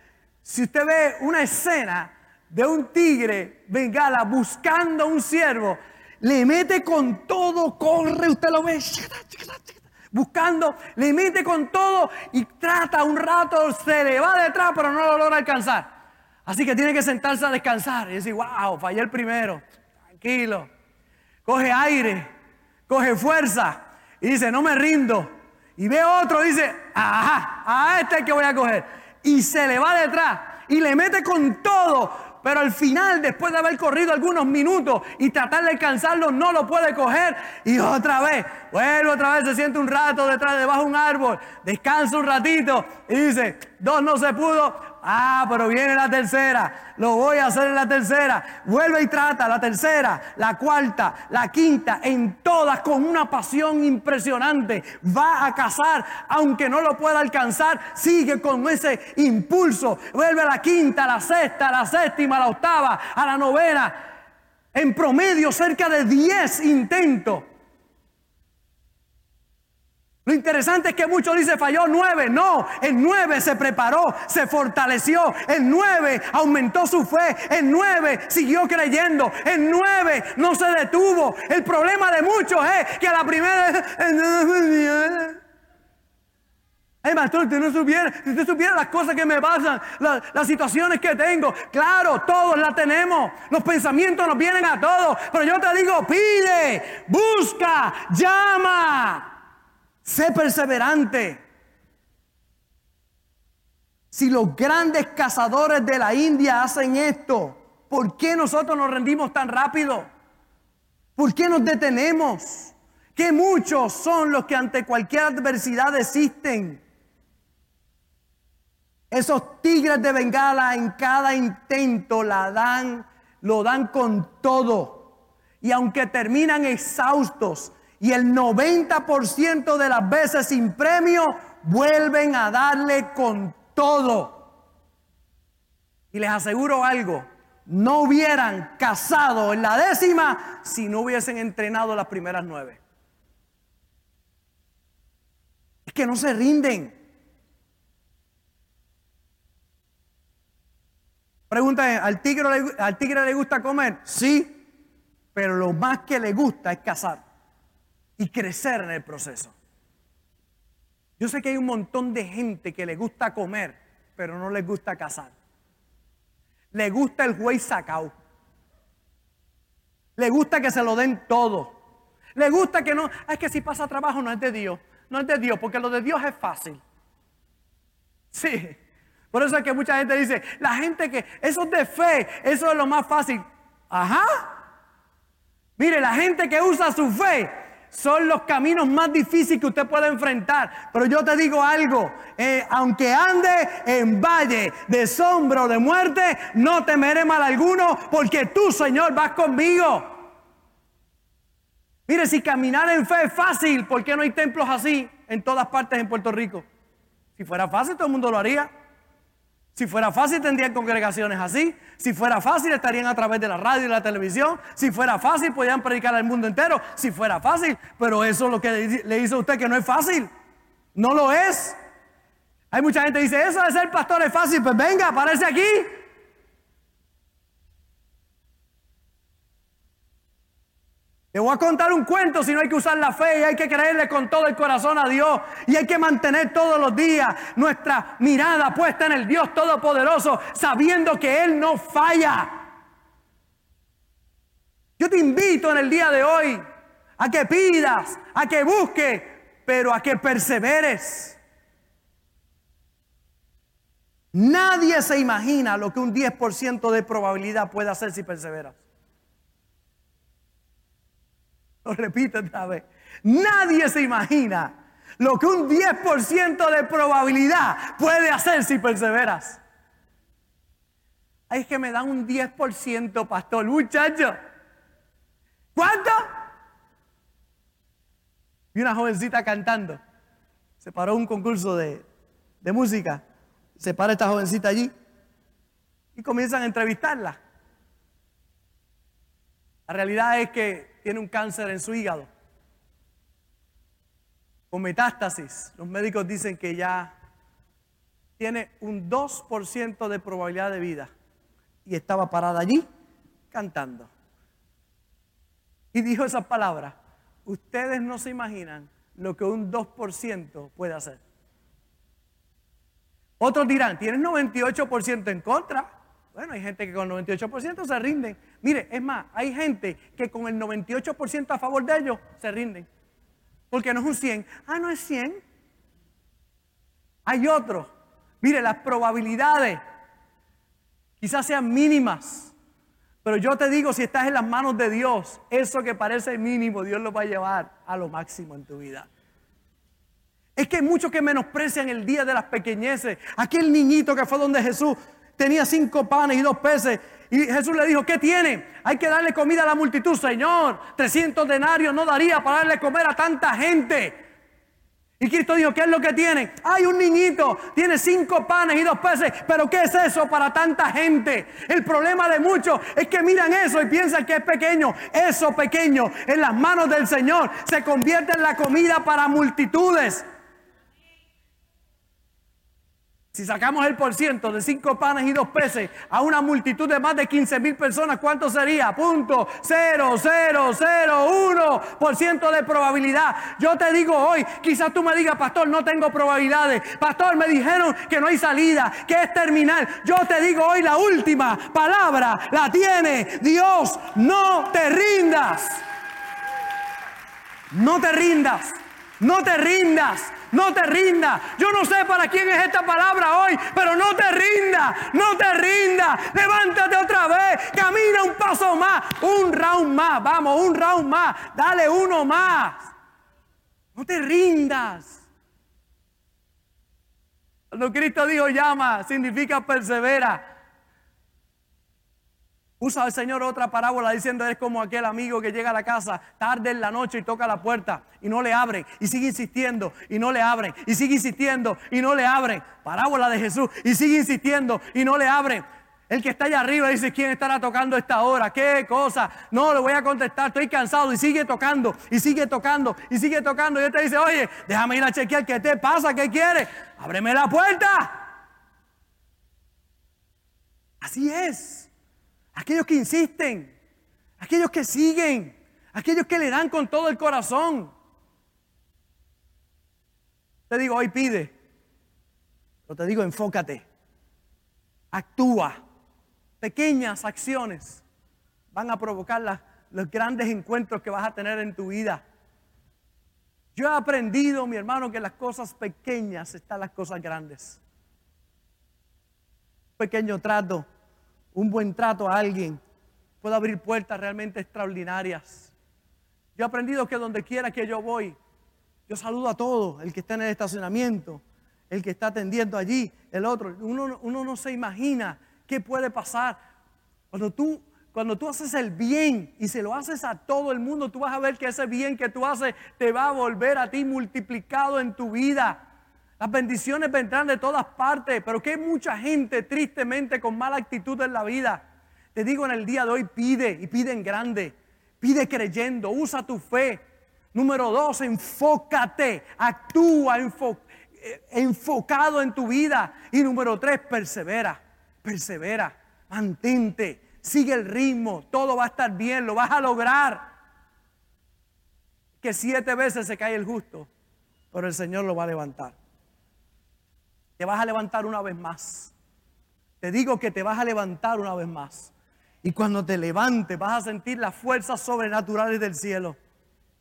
si usted ve una escena de un tigre bengala buscando un ciervo, le mete con todo, corre, usted lo ve, buscando, le mete con todo y trata un rato, se le va detrás, pero no lo logra alcanzar. Así que tiene que sentarse a descansar y decir, wow, fallé el primero, tranquilo, coge aire, coge fuerza y dice, no me rindo. Y ve otro dice, ajá, a este es que voy a coger. Y se le va detrás y le mete con todo pero al final, después de haber corrido algunos minutos y tratar de alcanzarlo, no lo puede coger. Y otra vez, vuelve otra vez, se siente un rato detrás, debajo de un árbol, descansa un ratito y dice, dos no se pudo, Ah, pero viene la tercera. Lo voy a hacer en la tercera. Vuelve y trata la tercera, la cuarta, la quinta, en todas con una pasión impresionante. Va a cazar, aunque no lo pueda alcanzar, sigue con ese impulso. Vuelve a la quinta, a la sexta, a la séptima, a la octava, a la novena. En promedio, cerca de 10 intentos. Lo interesante es que muchos dicen falló nueve. No, en nueve se preparó, se fortaleció. En nueve aumentó su fe. En nueve siguió creyendo. En nueve no se detuvo. El problema de muchos es que a la primera. Ay, pastor, usted no supiera, si usted supiera las cosas que me pasan, las situaciones que tengo. Claro, todos las tenemos. Los pensamientos nos vienen a todos. Pero yo te digo, pide, busca, llama. Sé perseverante. Si los grandes cazadores de la India hacen esto, ¿por qué nosotros nos rendimos tan rápido? ¿Por qué nos detenemos? Que muchos son los que ante cualquier adversidad desisten. Esos tigres de Bengala en cada intento la dan, lo dan con todo. Y aunque terminan exhaustos, y el 90% de las veces sin premio vuelven a darle con todo. Y les aseguro algo, no hubieran casado en la décima si no hubiesen entrenado las primeras nueve. Es que no se rinden. Pregunta, ¿al tigre, ¿al tigre le gusta comer? Sí, pero lo más que le gusta es cazar y crecer en el proceso. Yo sé que hay un montón de gente que le gusta comer, pero no les gusta cazar. Le gusta el güey sacao. Le gusta que se lo den todo. Le gusta que no, es que si pasa trabajo no es de Dios. No es de Dios, porque lo de Dios es fácil. Sí. Por eso es que mucha gente dice, la gente que, eso es de fe, eso es lo más fácil. Ajá. Mire, la gente que usa su fe son los caminos más difíciles que usted puede enfrentar. Pero yo te digo algo, eh, aunque ande en valle de sombra o de muerte, no temeré mal alguno, porque tú, Señor, vas conmigo. Mire, si caminar en fe es fácil, ¿por qué no hay templos así en todas partes en Puerto Rico? Si fuera fácil, todo el mundo lo haría. Si fuera fácil, tendrían congregaciones así. Si fuera fácil, estarían a través de la radio y la televisión. Si fuera fácil, podrían predicar al mundo entero. Si fuera fácil, pero eso es lo que le dice a usted que no es fácil. No lo es. Hay mucha gente que dice, eso de ser pastor es fácil. Pues venga, aparece aquí. Le voy a contar un cuento si no hay que usar la fe y hay que creerle con todo el corazón a Dios y hay que mantener todos los días nuestra mirada puesta en el Dios Todopoderoso sabiendo que Él no falla. Yo te invito en el día de hoy a que pidas, a que busques, pero a que perseveres. Nadie se imagina lo que un 10% de probabilidad puede hacer si perseveras. Lo repito otra vez. Nadie se imagina lo que un 10% de probabilidad puede hacer si perseveras. Ay, es que me dan un 10%, pastor, muchacho. ¿Cuánto? Y una jovencita cantando. Se paró un concurso de, de música. Se para esta jovencita allí y comienzan a entrevistarla. La realidad es que tiene un cáncer en su hígado con metástasis. Los médicos dicen que ya tiene un 2% de probabilidad de vida. Y estaba parada allí cantando. Y dijo esas palabras. Ustedes no se imaginan lo que un 2% puede hacer. Otros dirán, tienes 98% en contra. Bueno, hay gente que con 98% se rinden. Mire, es más, hay gente que con el 98% a favor de ellos se rinden. Porque no es un 100. Ah, no es 100. Hay otro. Mire, las probabilidades quizás sean mínimas. Pero yo te digo, si estás en las manos de Dios, eso que parece mínimo, Dios lo va a llevar a lo máximo en tu vida. Es que hay muchos que menosprecian el día de las pequeñeces. Aquel niñito que fue donde Jesús tenía cinco panes y dos peces y Jesús le dijo, ¿qué tiene? Hay que darle comida a la multitud, Señor. 300 denarios no daría para darle comer a tanta gente. Y Cristo dijo, ¿qué es lo que tiene? Hay un niñito, tiene cinco panes y dos peces, pero ¿qué es eso para tanta gente? El problema de muchos es que miran eso y piensan que es pequeño. Eso pequeño en las manos del Señor se convierte en la comida para multitudes. Si sacamos el por ciento de cinco panes y dos peces a una multitud de más de 15 mil personas, ¿cuánto sería? Punto 0001 por ciento de probabilidad. Yo te digo hoy, quizás tú me digas, pastor, no tengo probabilidades. Pastor, me dijeron que no hay salida, que es terminal. Yo te digo hoy, la última palabra la tiene Dios. No te rindas. No te rindas. No te rindas. No te rinda. Yo no sé para quién es esta palabra hoy, pero no te rinda. No te rinda. Levántate otra vez. Camina un paso más. Un round más. Vamos, un round más. Dale uno más. No te rindas. Cuando Cristo dijo llama, significa persevera. Usa el Señor otra parábola diciendo es como aquel amigo que llega a la casa tarde en la noche y toca la puerta y no le abren y sigue insistiendo y no le abren y sigue insistiendo y no le abren. Parábola de Jesús y sigue insistiendo y no le abren. El que está allá arriba dice, ¿quién estará tocando esta hora? ¿Qué cosa? No, le voy a contestar, estoy cansado y sigue tocando y sigue tocando y sigue tocando. Y él te dice, oye, déjame ir a chequear, ¿qué te pasa? ¿Qué quieres? Ábreme la puerta. Así es aquellos que insisten, aquellos que siguen, aquellos que le dan con todo el corazón. Te digo, hoy pide, pero te digo, enfócate, actúa. Pequeñas acciones van a provocar los grandes encuentros que vas a tener en tu vida. Yo he aprendido, mi hermano, que las cosas pequeñas están las cosas grandes. Pequeño trato un buen trato a alguien puede abrir puertas realmente extraordinarias. Yo he aprendido que donde quiera que yo voy, yo saludo a todos, el que está en el estacionamiento, el que está atendiendo allí, el otro. Uno, uno no se imagina qué puede pasar. Cuando tú, cuando tú haces el bien y se lo haces a todo el mundo, tú vas a ver que ese bien que tú haces te va a volver a ti multiplicado en tu vida. Las bendiciones vendrán de todas partes, pero que hay mucha gente tristemente con mala actitud en la vida. Te digo en el día de hoy, pide y pide en grande. Pide creyendo, usa tu fe. Número dos, enfócate, actúa eh, enfocado en tu vida. Y número tres, persevera, persevera, mantente, sigue el ritmo, todo va a estar bien, lo vas a lograr. Que siete veces se cae el justo, pero el Señor lo va a levantar te vas a levantar una vez más. Te digo que te vas a levantar una vez más. Y cuando te levantes vas a sentir las fuerzas sobrenaturales del cielo.